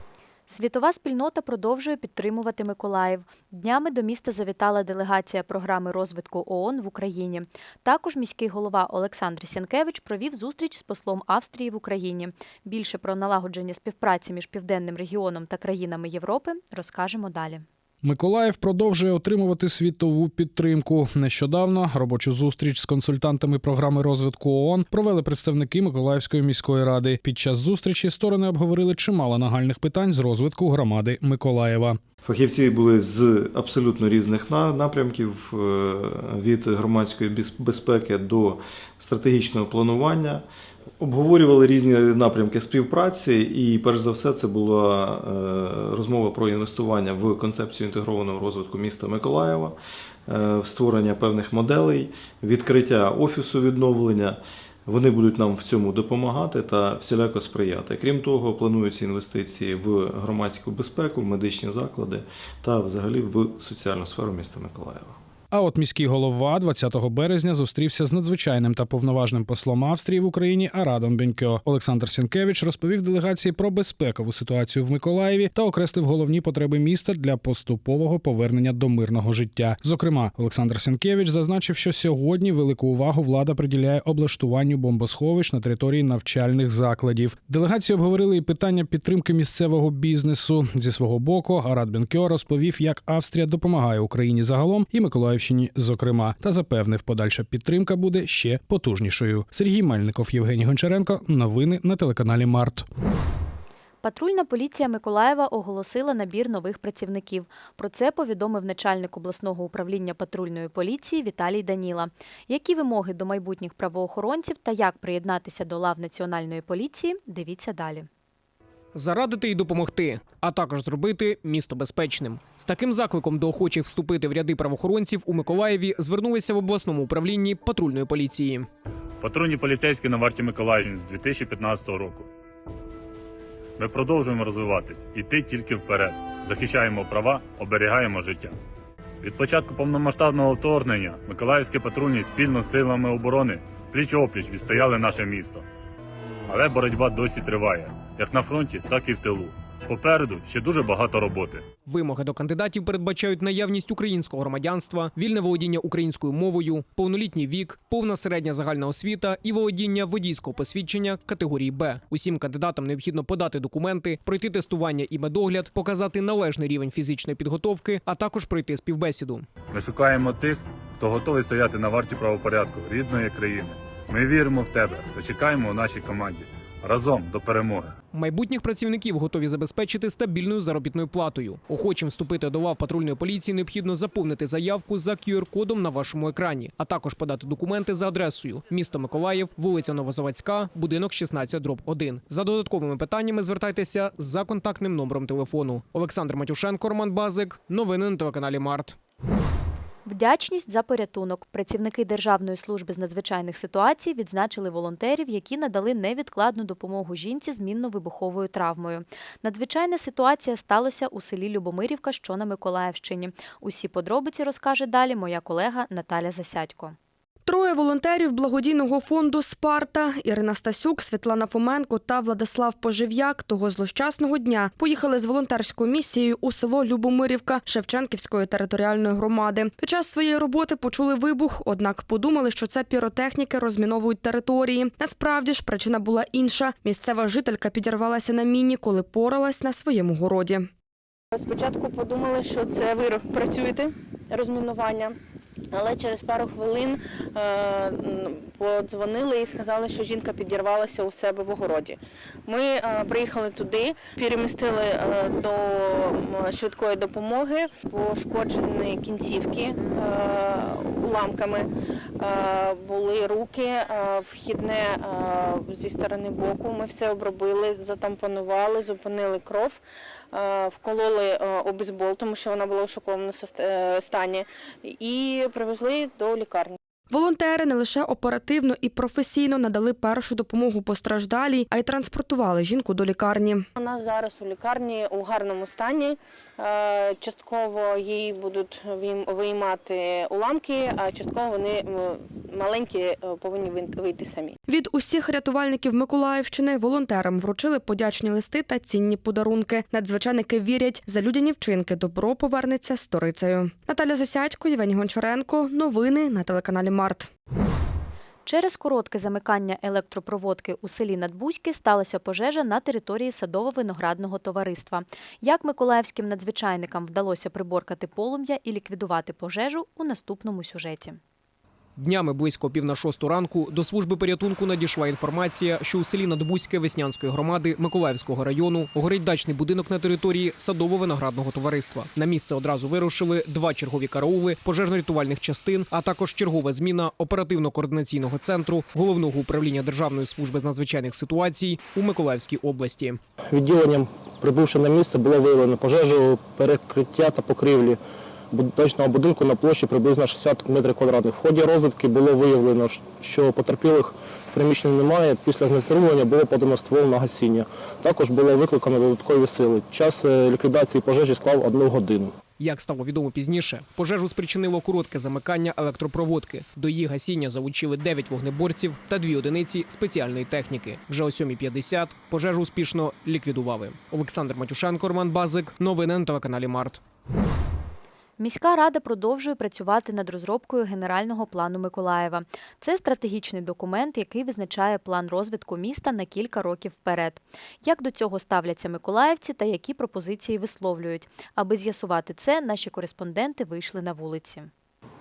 Світова спільнота продовжує підтримувати Миколаїв. Днями до міста завітала делегація програми розвитку ООН в Україні. Також міський голова Олександр Сянкевич провів зустріч з послом Австрії в Україні. Більше про налагодження співпраці між південним регіоном та країнами Європи розкажемо далі. Миколаїв продовжує отримувати світову підтримку. Нещодавно робочу зустріч з консультантами програми розвитку ООН провели представники Миколаївської міської ради. Під час зустрічі сторони обговорили чимало нагальних питань з розвитку громади Миколаєва. Фахівці були з абсолютно різних на- напрямків е, від громадської безпеки до стратегічного планування. Обговорювали різні напрямки співпраці, і перш за все це була е, розмова про інвестування в концепцію інтегрованого розвитку міста Миколаєва, е, в створення певних моделей, відкриття офісу відновлення. Вони будуть нам в цьому допомагати та всіляко сприяти. Крім того, плануються інвестиції в громадську безпеку, в медичні заклади та взагалі в соціальну сферу міста Миколаєва. А от міський голова 20 березня зустрівся з надзвичайним та повноважним послом Австрії в Україні Арадом Бенько. Олександр Сінкевич розповів делегації про безпекову ситуацію в Миколаєві та окреслив головні потреби міста для поступового повернення до мирного життя. Зокрема, Олександр Сінкевич зазначив, що сьогодні велику увагу влада приділяє облаштуванню бомбосховищ на території навчальних закладів. Делегації обговорили і питання підтримки місцевого бізнесу. Зі свого боку, Арад Бенкьо розповів, як Австрія допомагає Україні загалом і Миколаївщині, зокрема, та запевнив, подальша підтримка буде ще потужнішою. Сергій Мельников, Євгеній Гончаренко. Новини на телеканалі Март. Патрульна поліція Миколаєва оголосила набір нових працівників. Про це повідомив начальник обласного управління патрульної поліції Віталій Даніла. Які вимоги до майбутніх правоохоронців та як приєднатися до лав національної поліції? Дивіться далі. Зарадити і допомогти, а також зробити місто безпечним. З таким закликом до охочих вступити в ряди правоохоронців у Миколаєві звернулися в обласному управлінні патрульної поліції. Патрульні поліцейські на варті Миколаївщини з 2015 року. Ми продовжуємо розвиватись, іти тільки вперед. Захищаємо права, оберігаємо життя. Від початку повномасштабного вторгнення Миколаївські патрульні спільно з силами оборони пліч-опліч відстояли наше місто. Але боротьба досі триває, як на фронті, так і в тилу. Попереду ще дуже багато роботи. Вимоги до кандидатів передбачають наявність українського громадянства, вільне володіння українською мовою, повнолітній вік, повна середня загальна освіта і володіння водійського посвідчення категорії Б. Усім кандидатам необхідно подати документи, пройти тестування і медогляд, показати належний рівень фізичної підготовки, а також пройти співбесіду. Ми шукаємо тих, хто готовий стояти на варті правопорядку рідної країни. Ми віримо в тебе та чекаємо у нашій команді разом до перемоги. Майбутніх працівників готові забезпечити стабільною заробітною платою. Охочим вступити до лав патрульної поліції необхідно заповнити заявку за QR-кодом на вашому екрані, а також подати документи за адресою місто Миколаїв, вулиця Новозаводська, будинок 16 дроб 1. За додатковими питаннями звертайтеся за контактним номером телефону. Олександр Матюшенко, Роман Базик. Новини на телеканалі Март. Вдячність за порятунок. Працівники Державної служби з надзвичайних ситуацій відзначили волонтерів, які надали невідкладну допомогу жінці з мінно-вибуховою травмою. Надзвичайна ситуація сталася у селі Любомирівка, що на Миколаївщині. Усі подробиці розкаже далі моя колега Наталя Засядько. Троє волонтерів благодійного фонду Спарта Ірина Стасюк, Світлана Фоменко та Владислав Пожив'як того злощасного дня поїхали з волонтерською місією у село Любомирівка Шевченківської територіальної громади. Під час своєї роботи почули вибух, однак подумали, що це піротехніки розміновують території. Насправді ж причина була інша. Місцева жителька підірвалася на міні, коли поралась на своєму городі. Спочатку подумали, що це ви працюєте розмінування, але через пару хвилин е, подзвонили і сказали, що жінка підірвалася у себе в огороді. Ми е, приїхали туди, перемістили е, до швидкої допомоги, пошкоджені кінцівки е, уламками, е, були руки, е, вхідне е, зі сторони боку. Ми все обробили, затампонували, зупинили кров. Е, Вкололи е, обезбол, тому що вона була у шоковому е, стані, і привезли до лікарні. Волонтери не лише оперативно і професійно надали першу допомогу постраждалій, а й транспортували жінку до лікарні. Вона зараз у лікарні у гарному стані. Е, Частково їй будуть виймати уламки, а частково вони маленькі е, повинні вин- вийти самі. Від усіх рятувальників Миколаївщини волонтерам вручили подячні листи та цінні подарунки. Надзвичайники вірять, за людяні вчинки добро повернеться сторицею. Наталя Засядько, Євгеній Гончаренко. Новини на телеканалі Март. Через коротке замикання електропроводки у селі Надбузьки сталася пожежа на території садово-виноградного товариства. Як миколаївським надзвичайникам вдалося приборкати полум'я і ліквідувати пожежу у наступному сюжеті. Днями близько пів на шосту ранку до служби порятунку надійшла інформація, що у селі Надбузьке Веснянської громади Миколаївського району горить дачний будинок на території садово-виноградного товариства. На місце одразу вирушили два чергові караули, пожежно-рятувальних частин, а також чергова зміна оперативно-координаційного центру головного управління Державної служби з надзвичайних ситуацій у Миколаївській області. Відділенням, прибувши на місце, було виявлено пожежу перекриття та покрівлі дачного будинку на площі приблизно 60 метрів квадратних. В ході розвідки було виявлено, що потерпілих в приміщенні немає. Після знеструмлення було подано ствол на гасіння. Також було викликано додаткові сили. Час е, ліквідації пожежі склав одну годину. Як стало відомо пізніше, пожежу спричинило коротке замикання електропроводки. До її гасіння залучили 9 вогнеборців та дві одиниці спеціальної техніки. Вже о 7.50 пожежу успішно ліквідували. Олександр Матюшенко, Роман Базик. Новини на телеканалі Март. Міська рада продовжує працювати над розробкою генерального плану Миколаєва. Це стратегічний документ, який визначає план розвитку міста на кілька років вперед. Як до цього ставляться миколаївці та які пропозиції висловлюють? Аби з'ясувати це, наші кореспонденти вийшли на вулиці.